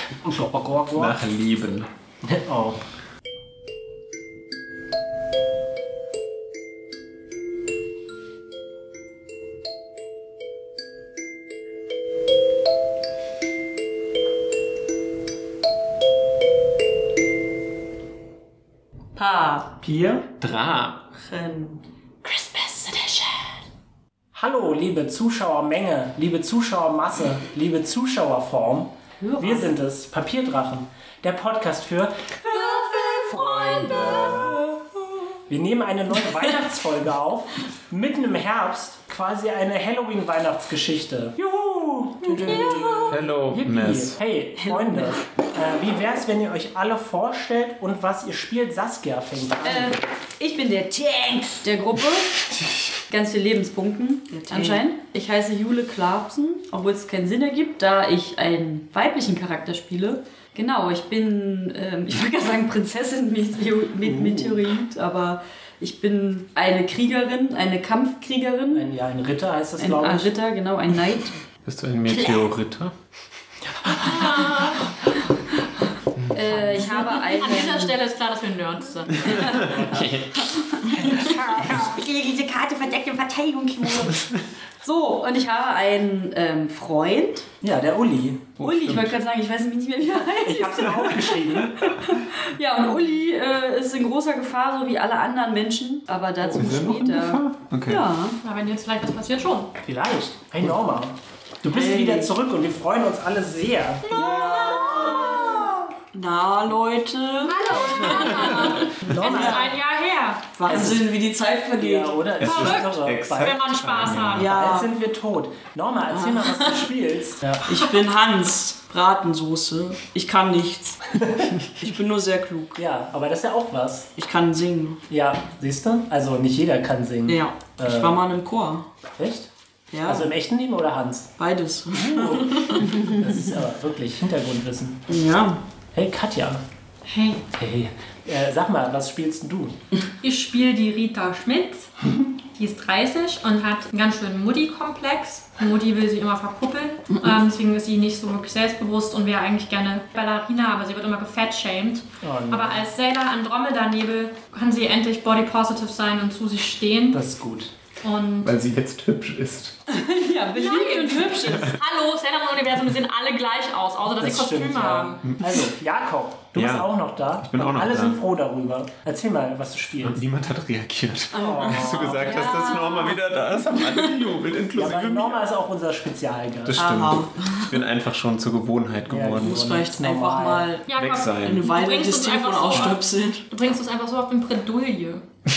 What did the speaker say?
Oh. Paaren. Pier. Dra. Christmas Edition. Hallo, liebe Zuschauermenge, liebe Zuschauermasse, liebe Zuschauerform. Wir sind es, Papierdrachen, der Podcast für Würfelfreunde. Wir nehmen eine neue Weihnachtsfolge auf, mitten im Herbst, quasi eine Halloween-Weihnachtsgeschichte. Juhu! Hello, Yippie. Miss. Hey, Freunde, äh, wie wär's, wenn ihr euch alle vorstellt und was ihr spielt? Saskia fängt an. Äh. Ich bin der Tank der Gruppe. Ganz viel Lebenspunkten anscheinend. Ich heiße Jule Clarkson, obwohl es keinen Sinn ergibt, da ich einen weiblichen Charakter spiele. Genau, ich bin, ähm, ich würde gerade sagen Prinzessin mit, Meo- mit Meteorit, aber ich bin eine Kriegerin, eine Kampfkriegerin, Ein, ja, ein Ritter heißt das, ein glaube ich. Ritter, genau, ein Knight. Bist du ein Meteoriter? Äh, ich habe einen... An dieser Stelle ist klar, dass wir Nerds sind. Diese Karte verdeckt im Verteidigungsmodus. So, und ich habe einen ähm, Freund. Ja, der Uli. Oh, Uli, ich wollte gerade sagen, ich weiß nämlich nicht mehr, wie er heißt. Ich hab's mir aufgeschrieben. Ja, und Uli äh, ist in großer Gefahr, so wie alle anderen Menschen. Aber dazu Ist er Oh, noch in später. Gefahr? Okay. Ja. Na, wenn jetzt vielleicht was passiert, schon. Vielleicht. Hey Norma, du bist Hey. wieder zurück und wir freuen uns alle sehr. Na Leute, Es ist ein Jahr her. Wahnsinn, Also, wie die Zeit vergeht. Ja, oder? Es Verrückt. irre. Wenn man Spaß hat. Bald Ja, sind wir tot. Norma, erzähl mal, was du spielst. Ja. ich bin Hans, Bratensoße. Ich kann nichts. Ich bin nur sehr klug. ja, aber das ist ja auch was. Ich kann singen. Ja, siehst du? Also nicht jeder kann singen. Ja, Äh. ich war mal in einem Chor. Echt? Ja, Also im echten Leben oder Hans? beides. Das ist aber wirklich Hintergrundwissen. Ja, Hey Katja, Hey, hey, äh, sag mal, was spielst denn du? ich spiele die Rita Schmitz. Die ist 30 und hat einen ganz schönen Mutti-Komplex. Mutti will sie immer verkuppeln. Ähm, deswegen ist sie nicht so wirklich selbstbewusst und wäre eigentlich gerne Ballerina, aber sie wird immer gefettshamed. nein. aber als Sailor Andromeda-Nebel kann sie endlich body-positive sein und zu sich stehen. Das ist gut. Und Weil sie jetzt hübsch ist. Ja, beliebt und hübsch. Hallo, Sailor Moon Universum sehen alle gleich aus, außer dass sie Kostüme haben. ja. Also, Jakob, du Ja. bist auch noch da. Ich bin auch noch Alle da. sind froh darüber. Erzähl mal, was du Und spielst. niemand hat reagiert. Als du gesagt hast, dass Norma wieder da ist, haben alle gejubelt, Ja, inklusive aber mir. Norma ist auch unser Spezialgast. Das stimmt. Aha. Ich bin einfach schon zur Gewohnheit geworden. Ja, vielleicht Normal. einfach mal Jakob, Weg sein. eine Weile bringst das uns Telefon einfach so. ausstöpseln. Du bringst uns einfach so auf den Bredouille.